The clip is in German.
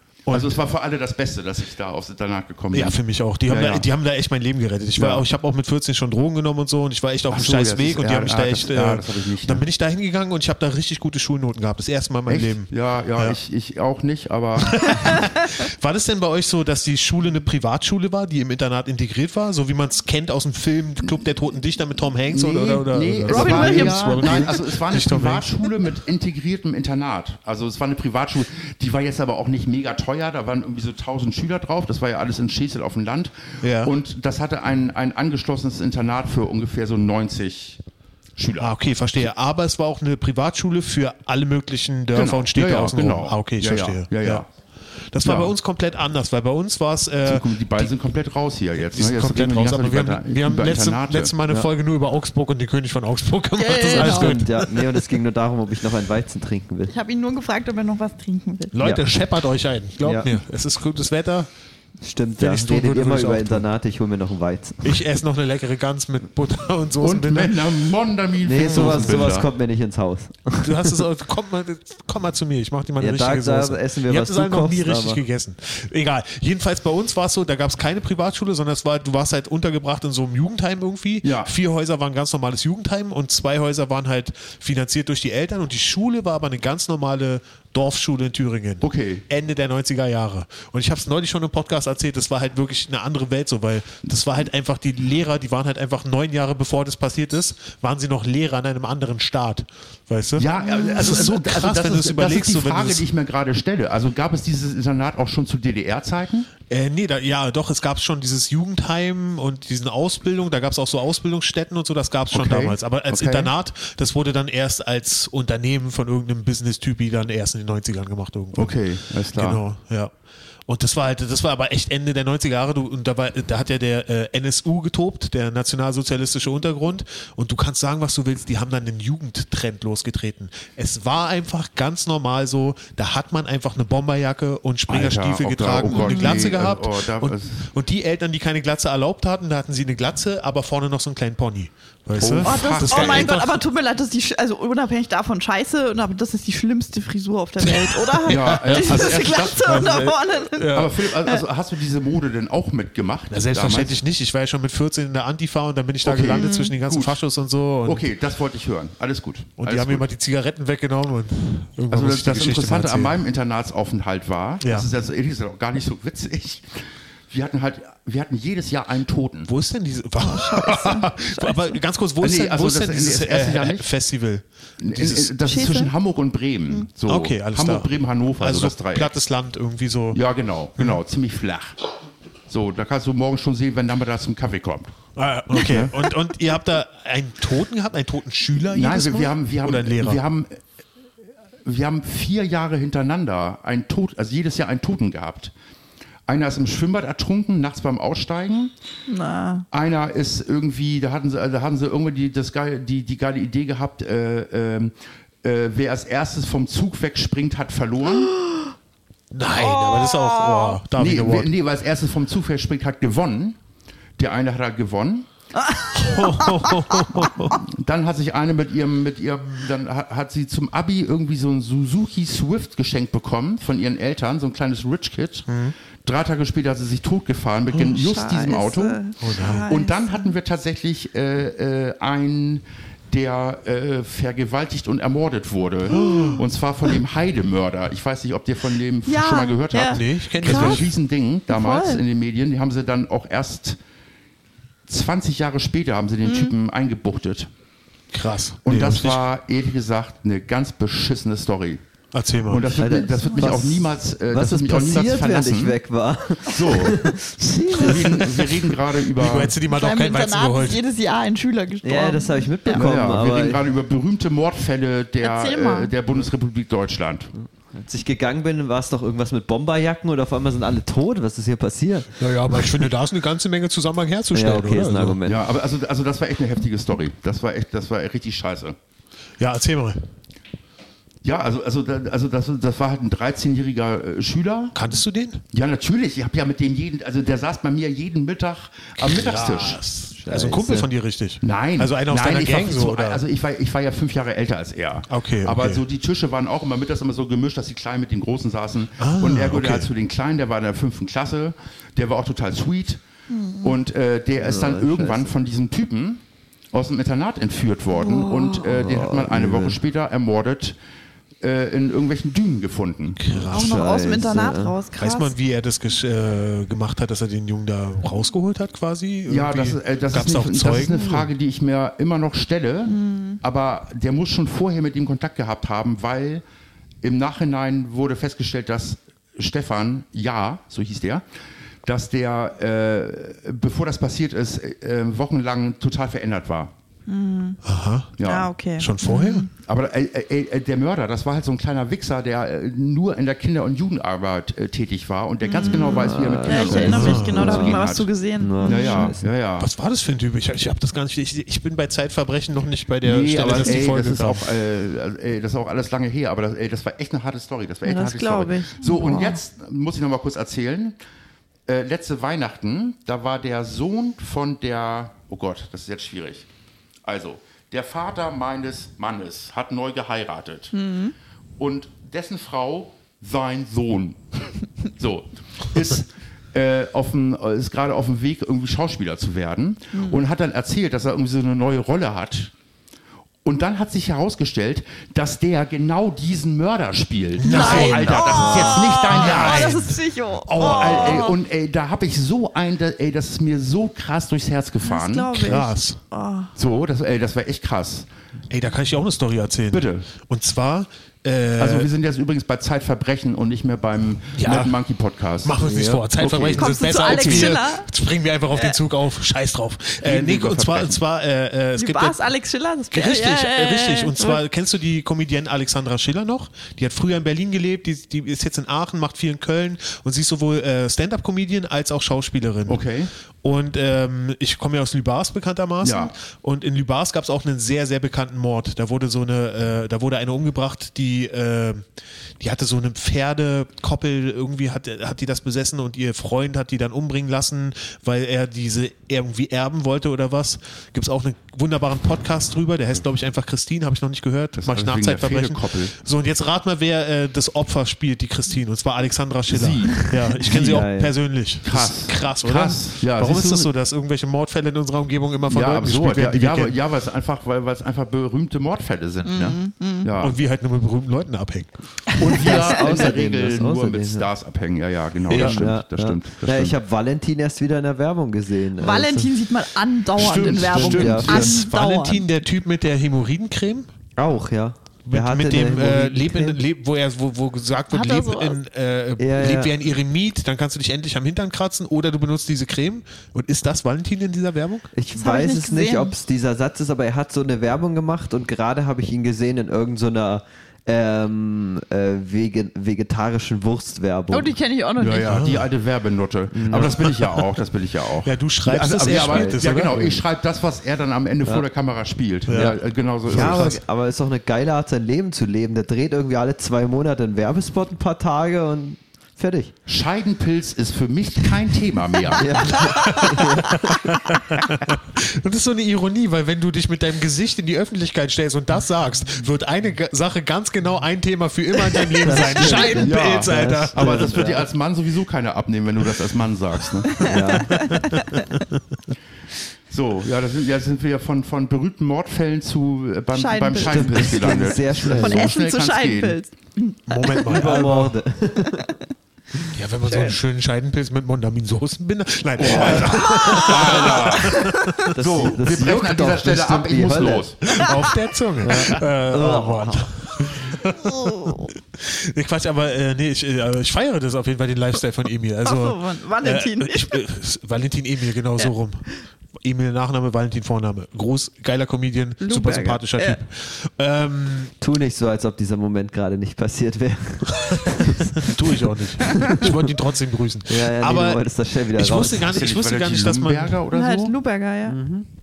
also es war für alle das Beste, dass ich da auf danach gekommen bin. Ja, für mich auch. Die haben, Ja, da, ja. Die haben da echt mein Leben gerettet. Ich, war Ja. auch, ich habe auch mit 14 schon Drogen genommen und so und ich war echt auf Ach dem so, scheiß das Weg ist- und die ja, haben mich ja, da das- echt. ja, äh, das hab ich nicht, Dann ne? bin ich da hingegangen und ich habe da richtig gute Schulnoten gehabt. Das erste Mal in meinem Echt? Leben. Ja, ja, Ja. Ich, ich auch nicht, aber War das denn bei euch so, dass die Schule eine Privatschule war, die im Internat integriert war? So wie man es kennt aus dem Film Club der Toten Dichter mit Tom Hanks oder, oder, oder, nee, oder es Robin war, Williams. Ja, Robin nein, Williams. also es war eine Nicht Tom Privatschule mit integriertem Internat. Also es war eine Privatschule, die war jetzt aber auch nicht mega teuer. Da waren irgendwie so 1000 Schüler drauf. Das war ja alles in Schesel auf dem Land. Ja. Und das hatte ein, ein angeschlossenes Internat für ungefähr so 90 Schüler. Ah, okay, verstehe. Aber es war auch eine Privatschule für alle möglichen Dörfer Genau. und Städte Ja, ja, außen genau. rum. Ah, okay, ich Ja, ja. verstehe. Ja, ja. Das war Ja. bei uns komplett anders, weil bei uns war es äh, Die beiden sind komplett raus hier jetzt. ne? die sind jetzt komplett reden raus, die aber ganze wir Zeit haben, über- wir haben über letzte, Internate. letzte Mal eine Folge nur über Augsburg und den König von Augsburg gemacht. Das ist Genau. alles gut. Stimmt, ja. Nee, und es ging nur darum, ob ich noch einen Weizen trinken will. Ich habe ihn nur gefragt, ob er noch was trinken will. Leute, Ja. scheppert euch ein. Glaubt Ja. mir, es ist gutes Wetter. Stimmt, Wenn ja. ich's tun Redet würde, ihr mal würde ich auch über tun. Internate, ich hole mir noch einen Weizen. Ich esse noch eine leckere Gans mit Butter und Und Soßenbinder. Männer Mondamin. Nee, sowas, Soßenbinder. sowas kommt mir nicht ins Haus. Äh, Du hast es auch, komm mal, komm mal zu mir, ich mache dir mal eine Ja, da- richtige da Soße. essen wir, Ihr was habt es du halt noch nie kochst, richtig aber- gegessen. Egal. Jedenfalls bei uns war es so, da gab es keine Privatschule, sondern es war, du warst halt untergebracht in so einem Jugendheim irgendwie. Ja. Vier Häuser waren ganz normales Jugendheim und zwei Häuser waren halt finanziert durch die Eltern und die Schule war aber eine ganz normale Dorfschule in Thüringen. Okay. Ende der 90er Jahre. Und ich habe es neulich schon im Podcast erzählt, das war halt wirklich eine andere Welt so, weil das war halt einfach, die Lehrer, die waren halt einfach neun Jahre bevor das passiert ist, waren sie noch Lehrer in einem anderen Staat. Weißt du? Ja, also das ist so also krass, wenn du es überlegst. Das so, ist die wenn du Frage, das- die ich mir gerade stelle. Also gab es dieses Internat auch schon zu DDR-Zeiten? äh, nee, da, ja, doch, es gab schon dieses Jugendheim und diesen Ausbildung, da gab es auch so Ausbildungsstätten und so, das gab es schon Okay. damals. Aber als Okay. Internat, das wurde dann erst als Unternehmen von irgendeinem Business-Typi dann erst in den 90ern gemacht irgendwann. Okay, alles klar. Genau, ja. Und das war halt, das war aber echt Ende der 90er Jahre. Du, und da, war, da hat ja der äh, NSU getobt, der nationalsozialistische Untergrund. Und du kannst sagen, was du willst, die haben dann den Jugendtrend losgetreten. Es war einfach ganz normal so, da hat man einfach eine Bomberjacke und Alter, Springerstiefel ob da- getragen oh und Gott, eine Glatze nee, gehabt. also, oh, da- und, es- und die Eltern, die keine Glatze erlaubt hatten, da hatten sie eine Glatze, aber vorne noch so einen kleinen Pony. Weißt Oh, du? Oh, das, Das oh war mein einfach- Gott, aber tut mir leid, dass die, sch- also unabhängig davon scheiße, und aber das ist die schlimmste Frisur auf der Welt, oder? Ja, ja. Diese Also erst Glatze das- und da vorne. Aber Philipp, also, also hast du diese Mode denn auch mitgemacht? Na, selbstverständlich nicht. Ich war ja schon mit 14 in der Antifa und dann bin ich da Okay. gelandet zwischen den ganzen Gut. Faschos und so. Und damals? Okay, das wollte ich hören. Alles gut. Und die Alles haben mir mal die Zigaretten weggenommen und irgendwann Also muss das, ich die das Geschichte mal Interessante an erzählen. meinem Internatsaufenthalt war, Ja. das ist also ehrlich gesagt auch gar nicht so witzig. Wir hatten halt, wir hatten jedes Jahr einen Toten. Wo ist denn diese. Aber ganz kurz, wo Ah, ist nee, denn, also wo ist das- denn das dieses erste Jahr äh, nicht. Festival? In- Dieses, in, das ist Schäfer? zwischen Hamburg und Bremen. So okay, alles Hamburg, klar. Bremen, Hannover, Also also so das so Dreieck. plattes Land irgendwie so. Ja, genau, genau, Hm. ziemlich flach. So, da kannst du morgen schon sehen, wenn Nachmittags zum Kaffee kommt. Ah, okay. und, und ihr habt da einen Toten gehabt, einen toten Schüler? Nein, also jedes wir, wir Mal? haben, wir haben, Oder einen Lehrer? wir haben, wir haben vier Jahre hintereinander einen Tod, also jedes Jahr einen Toten gehabt. Einer ist im Schwimmbad ertrunken, nachts beim Aussteigen. Na, Einer ist irgendwie, da hatten sie, da hatten sie irgendwie die, das geil, die, die geile Idee gehabt, äh, ähm, äh, wer als erstes vom Zug wegspringt, hat verloren. Nein, aber das ist auch. Oh, Darwin Nee, Award. wer- nee, wer als erstes vom Zug wegspringt, hat gewonnen. Der eine hat er gewonnen. dann hat sich eine mit ihrem, mit ihrem, dann hat, hat sie zum Abi irgendwie so ein Suzuki Swift geschenkt bekommen von ihren Eltern, so ein kleines Rich Kid. Drei Tage später hat sie sich totgefahren mit gen- just diesem Auto. Oh Und dann hatten wir tatsächlich äh, äh, einen, der äh, vergewaltigt und ermordet wurde. Und zwar von dem Heidemörder. Ich weiß nicht, ob ihr von dem Ja, schon mal gehört ja. habt. Nee, ich kenn das war ein Krass. Riesending damals Voll. in den Medien. Die haben sie dann auch erst 20 Jahre später haben sie den Typen eingebuchtet. Krass. Und Nee, das richtig. war, ehrlich gesagt, eine ganz beschissene Story. Erzähl mal. Und das wird, Alter, mir- das wird mich was- auch niemals, äh, Was ist das wird mich auch niemals passiert, während ich verlassen. weg war? So, wir reden, wir reden gerade du über, hättest dir die mal beim doch keinen Weizen Internat ist geholt. jedes Jahr ein Schüler gestorben. Ja, das habe ich mitbekommen, ja, wir reden aber gerade über berühmte Mordfälle Erzähl mal. der, äh, der Bundesrepublik Deutschland. als ich gegangen bin, war es doch irgendwas mit Bomberjacken oder auf einmal sind alle tot. Was ist hier passiert? Naja, aber ich finde, da ist eine ganze Menge Zusammenhang herzustellen. Ja, okay, ist ein oder? Also- Argument. Ja, aber also, also das war echt eine heftige Story. Das war echt, das war richtig scheiße. Ja, erzähl mal. Ja, also, also, da- also das, das war halt ein 13-jähriger äh, Schüler. Kanntest du den? Ja, natürlich. Ich habe ja mit dem jeden, also der saß bei mir jeden Mittag am Mittagstisch. Also ein Kumpel von dir richtig? Nein. Also einer aus Nein, deiner ich war Gang viel so, zu- oder? Also ich war, ich war ja fünf Jahre älter als er. Okay, Aber okay. so die Tische waren auch immer mittags immer so gemischt, dass die Kleinen mit den Großen saßen. und er gehörte Ah, okay. halt zu den Kleinen, der war in der fünften Klasse, der war auch total sweet. Und äh, der ist dann irgendwann von diesem Typen aus dem Internat entführt worden. Und äh, den hat man eine Woche später ermordet äh, in irgendwelchen Dünen gefunden. Auch noch aus Scheiße. dem Internat raus. Krass. Weiß man, wie er das gesch- äh, gemacht hat, dass er den Jungen da rausgeholt hat quasi? Ja, Irgendwie das, ist- äh, das, gab's ist auch nicht, das ist eine Zeugen? Frage, die ich mir immer noch stelle. Hm. Aber der muss schon vorher mit ihm Kontakt gehabt haben, weil im Nachhinein wurde festgestellt, dass Stefan, ja, so hieß der, dass der, äh, bevor das passiert ist, äh, wochenlang total verändert war. Aha. Ja. Ah, okay. Schon vorher? Aber äh, äh, äh, der Mörder, das war halt so ein kleiner Wichser, der äh, nur in der Kinder- und Jugendarbeit äh, tätig war und der ganz genau weiß, wie er mit Hm. Ja, Kindern ich erinnere mich, genau, da habe ich umzugehen mal was hat. zu gesehen. Na, Ja, ja, scheiße. ja, ja. Was war das für ein Typ? Ich, ich habe das gar nicht. Ich, ich bin bei Zeitverbrechen noch nicht bei der Nee, Stelle, aber dass die ey, Folge das ist kam. auch, äh, also, ey, das ist auch alles lange her, aber das, ey, das war echt eine harte Story. Das war echt Ja, eine das harte glaub Story. ich. So, und Boah. jetzt muss ich noch mal kurz erzählen. Äh, letzte Weihnachten, da war der Sohn von der, oh Gott, das ist jetzt schwierig. Also, der Vater meines Mannes hat neu geheiratet. Mhm. Und dessen Frau, sein Sohn, so, ist, äh, auf dem, ist gerade auf dem Weg, irgendwie Schauspieler zu werden und hat dann erzählt, dass er irgendwie so eine neue Rolle hat. Und dann hat sich herausgestellt, dass der genau diesen Mörder spielt. Nein. So, Alter, das ist jetzt nicht dein Oh, das Ernst. ist Psycho. Oh, Al- ey, und ey, da habe ich so ein, da- ey, das ist mir so krass durchs Herz das gefahren. glaube ich. Krass. So, das, ey, das war echt krass. Ey, da kann ich dir auch eine Story erzählen. Bitte. Und zwar äh, Also wir sind jetzt übrigens bei Zeitverbrechen und nicht mehr beim Ja. Mad Monkey Podcast. Machen wir uns nicht vor. Zeitverbrechen Okay. sind Kommst du zu besser Alex als wir. Schiller? Jetzt springen wir einfach auf den Zug auf. Scheiß drauf. Äh, Reden wir nee, über und zwar, Verbrechen. und zwar äh, äh, es Wie gibt war ja- es, Alex Schiller? Das Richtig, Ja, ja, ja, äh, richtig. ja. Mhm. Und zwar kennst du die Comedienne Alexandra Schiller noch? Die hat früher in Berlin gelebt, die, die ist jetzt in Aachen, macht viel in Köln und sie ist sowohl äh, Stand-up-Comedian als auch Schauspielerin. Okay. Und ähm, ich komme ja aus Lübars bekanntermaßen. Ja. Und in Lübars gab es auch einen sehr, sehr bekannten Mord. Da wurde so eine, äh, da wurde eine umgebracht, die, äh, die hatte so eine Pferdekoppel, irgendwie hat, hat die das besessen und ihr Freund hat die dann umbringen lassen, weil er diese irgendwie erben wollte oder was. Gibt es auch einen wunderbaren Podcast drüber, der heißt, glaube ich, einfach Christine, habe ich noch nicht gehört. Das ist mache ich alles wegen der Nachzeitverbrechen. Pferdekoppel. So, und jetzt rat mal, wer äh, das Opfer spielt, die Christine. Und zwar Alexandra Schiller. Sie. Ja, ich kenne sie auch Geil. persönlich. Das ist Krass, oder? Krass. Ja, Warum siehst ist das du? so, dass irgendwelche Mordfälle in unserer Umgebung immer von Ja, Leuten absurd. gespielt Ja, werden, ja, die wir aber- kennen? ja, weil es einfach, weil weil es einfach berühmte Mordfälle sind. ne? Ja. Und wir halt nur mit berühmten Leuten abhängen. Das Und wir in der außerdem, Regel das nur außerdem, mit ja. Stars abhängen. Ja, ja, genau. Ja, das stimmt. Ja, das ja. stimmt. Das ja, stimmt. ich habe Valentin erst wieder in der Werbung gesehen. Also- Valentin sieht man andauernd in Werbung. stimmt, ja. Andauernd. Ist Valentin der Typ mit der Hämorrhoidencreme? Auch, ja. Mit, Der hatte mit dem eine äh, Leb in, Leb, wo er wo, wo gesagt wird, Hat er leb, sowas? in, äh, Ja, leb ja. wie ein Eremit, dann kannst du dich endlich am Hintern kratzen oder du benutzt diese Creme. Und ist das Valentin in dieser Werbung? Ich Das hab ich weiß nicht es nicht, gesehen. ob es dieser Satz ist, aber er hat so eine Werbung gemacht und gerade habe ich ihn gesehen in irgendeiner ähm, äh, vege vegetarischen Wurstwerbung. Oh, die kenne ich auch noch ja, nicht. ja, die alte Werbenotte. Aber das bin ich ja auch, das bin ich ja auch. Ja, du schreibst es, aber- er ja, aber- spielt es, Ja, oder? genau, ich schreibe das, was er dann am Ende vor der Kamera spielt. Ja, äh, genau so ist ja, aber, es. aber ist doch eine geile Art, sein Leben zu leben. Der dreht irgendwie alle zwei Monate einen Werbespot ein paar Tage und fertig. Scheidenpilz ist für mich kein Thema mehr. Und das ist so eine Ironie, weil wenn du dich mit deinem Gesicht in die Öffentlichkeit stellst und das sagst, wird eine Ga- Sache ganz genau ein Thema für immer in deinem Leben sein. stimmt. Scheidenpilz, Ja. Alter. Aber das wird dir als Mann sowieso keiner abnehmen, wenn du das als Mann sagst. Ne? So, ja, das sind, ja, sind wir ja von, von berühmten Mordfällen zu äh, beim, beim Scheidenpilz. Scheidenpilz gelandet. Sehr schnell. Von So Essen schnell zu kann's Scheinpilz. Moment mal. Über Morde. Ja, wenn man so einen schönen Scheidenpilz mit Mondaminsoßen bin. Nein, Das, So, das Oh, wir brechen juckt an doch dieser Stelle bestimmt ab, ich die muss Hölle. los. auf der Zunge. Äh, oh, Mann. Oh. Nee, Quatsch, aber äh, nee, ich, äh, aber ich feiere das auf jeden Fall, den Lifestyle von Emil. Also, Ach so, Mann, Valentin. Äh, ich, äh, Valentin Emil, genau so rum. Emil Nachname, Valentin Vorname. Groß, geiler Comedian, super Lumberger. sympathischer Ja. Typ. Ähm, Tu nicht so, als ob dieser Moment gerade nicht passiert wäre. Tue ich auch nicht. Ich wollte ihn trotzdem grüßen. Ja, ja, nee, aber du wolltest das schnell wieder ich raus. wusste gar nicht, ich wusste gar nicht, dass man. Lumberger Halt oder so? Luberger, ja.